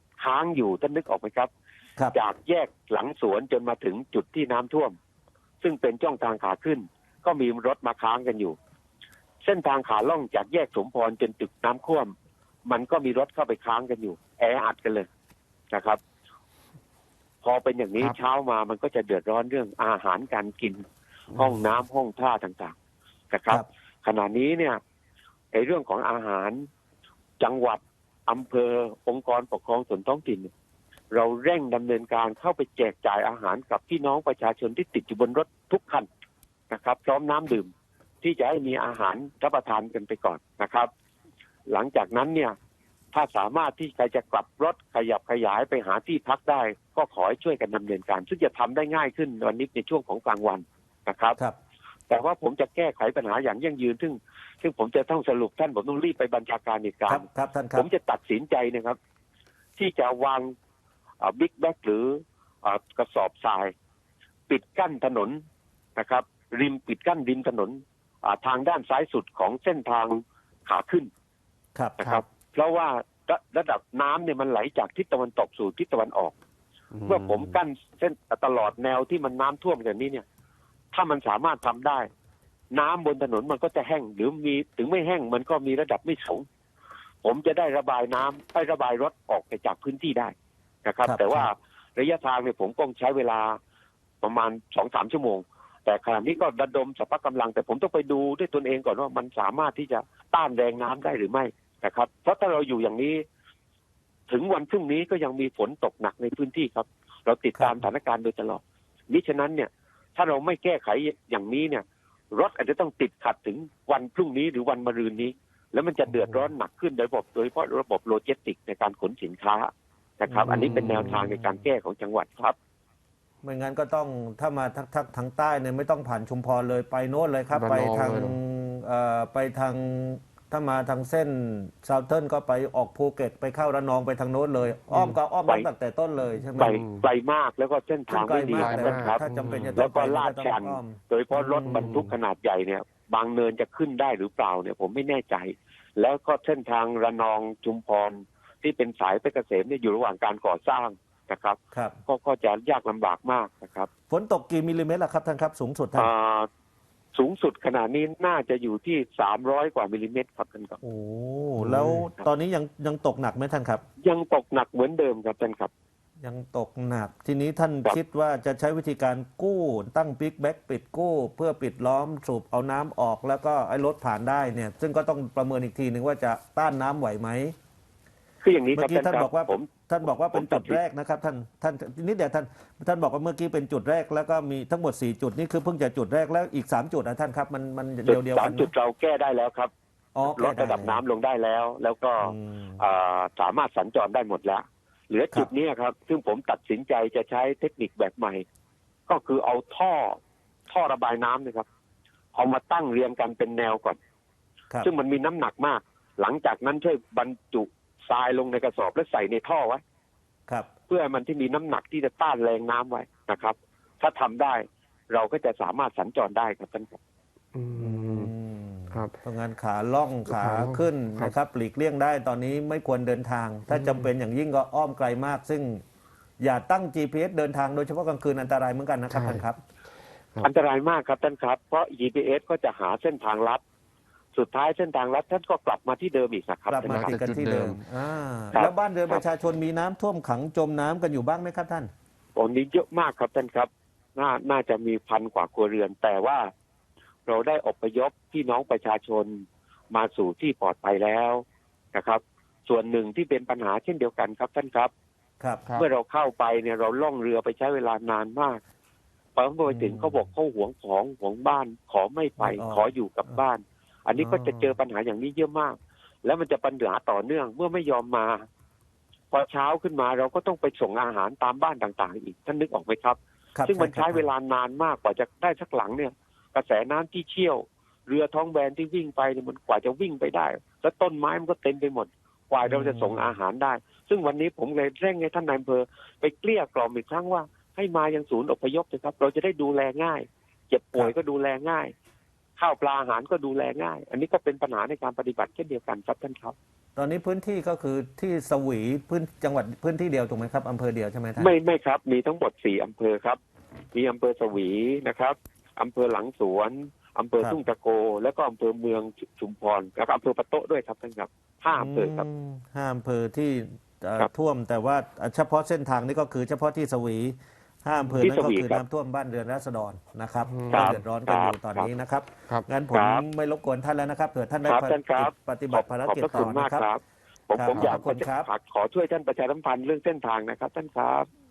ค้างอยู่ท่านนึกออกไหมครับครับจากแยกหลังสวนจนมาถึงจุดที่น้ำท่วม ซึ่งเป็นช่องทางขาขึ้น ก็มีรถมาค้างกันอยู่ เส้นทางขาล่องจากแยกสมพรจนจุดน้ำท่วม มันก็มีรถเข้าไปค้างกันอยู่ แออัดกันเลยนะครับ พอเป็นอย่างนี้ครับเช้ามามันก็จะเดือดร้อนเรื่องอาหารการกิน ห้องน้ำห้องท่าต่างๆ นะครับ ขณะนี้เนี่ยในเรื่องของอาหารจังหวัดอำเภอองค์กรปกครองส่วนท้องถิ่นเนี่ยเราเร่งดำเนินการเข้าไปแจกจ่ายอาหารกับพี่น้องประชาชนที่ติดอยู่บนรถทุกคันนะครับ พร้อมน้ำดื่มที่จะให้มีอาหารรับประทานกันไปก่อนนะครับ หลังจากนั้นเนี่ยถ้าสามารถที่ใครจะกลับรถขยับขยายไปหาที่พักได้ ก็ขอให้ช่วยกันดำเนินการ ซึ่งจะทำได้ง่ายขึ้นวันนี้ในช่วงของกลางวันนะครับครับ แต่ว่าผมจะแก้ไขปัญหาอย่างยั่งยืน ซึ่ง ซึ่งผมจะต้องสรุปท่านผมต้องรีบไปบัญชาการเหตุคการรับณ์ครับท่านคผรับมจะตัดสินใจนะครับ ที่จะวางบิ๊กแบ็กหรืออ่ากระสอบทราย ปิดกั้นถนนนะครับ ริมปิดกั้นริมถนนอ่าทางด้านซ้ายสุดของเส้นทางขาขึ้นครับนะครับเพราะว่าระระดับน้ำเนี่ยมันไหลจากทิศตะวันตกสู่ทิศตะวันออก เมื่อผมกั้นเส้นตลอดแนวที่มันน้ำท่วมแบบนี้เนี่ย ถ้ามันสามารถทำได้ น้ำบนถนนมันก็จะแห้ง หรือมีถึงไม่แห้งมันก็มีระดับไม่สูง ผมจะได้ระบายน้ำให้ระบายรถออกไปจากพื้นที่ได้นะครับครับ แต่ว่าระยะทางเนี่ยผมก็ใช้เวลาประมาณสองสามชั่วโมง แต่ขณะนี้ก็ระดมสรรพกำลัง แต่ผมต้องไปดูด้วยตนเองก่อนว่ามันสามารถที่จะต้านแรงน้ำได้หรือไม่นะครับ เพราะถ้าเราอยู่อย่างนี้ ถึงวันพรุ่งนี้ก็ยังมีฝนตกหนักในพื้นที่ครับ เราติดตามสถานการณ์โดยตลอดมิฉะนั้นเนี่ย ถ้าเราไม่แก้ไขอย่างนี้เนี่ย รถอาจจะต้องติดขัดถึงวันพรุ่งนี้หรือวันมะรืนนี้ แล้วมันจะเดือดร้อนหนักขึ้นโดยระบบโดยเฉพาะระบบโลจิสติกส์ในการขนสินค้านะครับ อันนี้เป็นแนวทางในการแก้ของจังหวัดครับไม่งั้นก็ต้องถ้ามาทักทักทางใต้เนี่ยไม่ต้องผ่านชุมพรเลยไปโน้นเลยครับระนองไปทางเลยเหรอเอ่อไปทาง ถ้ามาทางเส้นเซาเทิร์นก็ไปออกภูเก็ตไปเข้าระนองไปทางโน้นเลย อ้อมก็อ้อมไป ตั้งแต่ต้นเลยใช่ไหมไกลไกลมากแล้วก็เส้นทางไกลไม่ดีมากนะแต่ครับ ถ้าจำเป็นจะต้แล้องวก็ไปลาดต้องชันอ้อม โดยเฉพาะรถอืมบรรทุกขนาดใหญ่เนี่ย บางเนินจะขึ้นได้หรือเปล่าเนี่ยผมไม่แน่ใจ แล้วก็เส้นทางระนองชุมพรที่เป็นสายเพชรเกษมเนี่ยอยู่ระหว่างการก่อสร้างนะครับ ครับ ก็ก็จะยากลำบากมากนะครับฝนตกกี่มิลลิเมตรล่ะครับท่านครับ สูงสุดท่าน อ่า สูงสุดขนาดนี้น่าจะอยู่ที่สามร้อยกว่ามิลลิเมตรครับท่านครับ โอ้แล้วตอนนี้ยังยังตกหนักไหมท่านครับ ยังตกหนักเหมือนเดิมครับท่านครับ ยังตกหนัก ทีนี้ท่านครับ คิดว่าจะใช้วิธีการกู้ตั้งบิ๊กแบ็กปิดกู้ เพื่อปิดล้อมสูบเอาน้ำออกแล้วก็ไอ้รถผ่านได้เนี่ย ซึ่งก็ต้องประเมินอีกทีหนึ่งว่าจะต้านน้ำไหวไหม คืออย่างนี้คเมื่รัอบกี้ท่านครับอกว่าผมท่านบอกว่าเป็นผมตัจุดดสินแรกนะครับท่านท่านนิดเดียวท่านท่านบอกว่าเมื่อกี้เป็นจุดแรกแล้วก็มีทั้งหมด 4 จุดนี่คือเพิ่งจะจุดแรกแล้วอีก 3 จุดนะท่านครับมันมันจุเดีดยวเดียวสากัมนจุดเราแก้ได้แล้วครับอ๋อลดระดับน้ำลงได้แล้ว แล้วก็อืมอ่าสามารถสัญจรได้หมดแล้ว เหลือจุดเนี้ยครับ ซึ่งผมตัดสินใจจะใช้เทคนิคแบบใหม่ ก็คือเอาท่อท่อระบายน้ำนะครับ เอามาตั้งเรียงกันเป็นแนวก่อน ครับซึ่งมันมีน้ำหนักมาก หลังจากนั้นช่วยบรรจุ ทรายลงในกระสอบแล้วใส่ในท่อไว้ครับ เพื่อให้มันที่มีน้ำหนักที่จะต้านแรงน้ำไว้นะครับ ถ้าทำได้เราก็จะสามารถสัญจรได้ครับท่านครับอือืมมครับเพราะงั้นขาล่องขาขาล่องขึ้นครับนะครับหลีกเลี่ยงได้ตอนนี้ไม่ควรเดินทาง ถ้าอืมจำเป็นอย่างยิ่งก็อ้อมไกลมาก ซึ่งอย่าตั้ง GPS เดินทางโดยเฉพาะกลางคืนอันตรายเหมือนกันนะครับท่านครับครับอันตรายมากครับท่านครับ เพราะ GPS ก็จะหาเส้นทางลัด สุดท้ายเส้นทางลัดท่านก็กลับมาที่เดิมอีกนะครับ กลับมาท่านติดครับกันที่เดิมอ่าครับ แล้วบ้านเรือนครับประชาชนมีน้ำท่วมขังจมน้ำกันอยู่บ้างไหมครับท่าน ตอนนี้เยอะมากครับท่านครับน่าน่าจะมีพันกว่าครัวเรือน แต่ว่าเราได้อพยพพี่น้องประชาชนมาสู่ที่ปลอดภัยแล้วนะครับ ส่วนหนึ่งที่เป็นปัญหาเช่นเดียวกันครับท่านครับ ครับ ครับ เมื่อเราเข้าไปเนี่ยเราล่องเรือไปใช้เวลานานมากพอไปถึงอืมเขาบอกเขาหวงของหวงบ้าน ขอไม่ไป อ๋อ ขออยู่กับบ้าน อันนี้ก็อ๋อจะเจอปัญหาอย่างนี้เยอะมาก แล้วมันจะปัญหาต่อเนื่องเมื่อไม่ยอมมา พอเช้าขึ้นมาเราก็ต้องไปส่งอาหารตามบ้านต่างๆ อีกท่านนึกออกไหมครับครับซึ่งมันคใช้รับเวลานานมากกว่าจะได้สักหลังเนี่ย กระแสน้ำที่เชี่ยว เรือท้องแบนที่วิ่งไปเนี่ยมันกว่าจะวิ่งไปได้ แล้วต้นไม้มันก็เต็มไปหมดกว่าเราจะส่งอาหารได้ ซึ่งวันนี้ผมเลยเร่งให้ท่านนายอำเภอไปเกลี้ยกล่อมอีกครั้งว่าให้มายังศูนย์อพยพนะครับ เราจะได้ดูแลง่าย เจ็บป่วยก็ดูแลง่าย ข้าวปลาอาหารก็ดูแลง่าย อันนี้ก็เป็นปัญหาในการปฏิบัติเช่นเดียวกันครับท่านครับ ตอนนี้พื้นที่ก็คือที่สวีพื้นจังหวัดพื้นที่เดียวถูกไหมครับอำเภอเดียวใช่ไหมท่านไม่ไม่ครับ มีทั้งหมดสี่อำเภอครับ มีอำเภอสวีนะครับอำเภอหลังสวนอำเภอทุ่งตะโก แล้วก็อำเภอเมืองชุมพรแล้วก็อำเภอปะโต๊ะด้วยครับท่านครับห้าอำเภอครับมห้าอำเภอที่เอ่อครับท่วมแต่ว่าเฉพาะเส้นทางนี้ก็คือเฉพาะที่สวี ห้าอำเภอที่นั้นก็สวีคือครับน้ำท่วมบ้านเรือนราษฎรนะครับครับก็เดือดร้อนกันอยู่ครับตอนนี้นะครับครับงั้นผมครับไม่รบกวนท่านแล้วนะครับเผื่อท่านได้ครับท่านครับ ปฏิบัติภารขอบกิจพระต่คุอณมากนะครับ ครับ ผมครับผมอยากขอบคุณครับขอขอช่วยท่านประชาสัมพันธ์เรื่องเส้นทางนะครับ ท่านครับ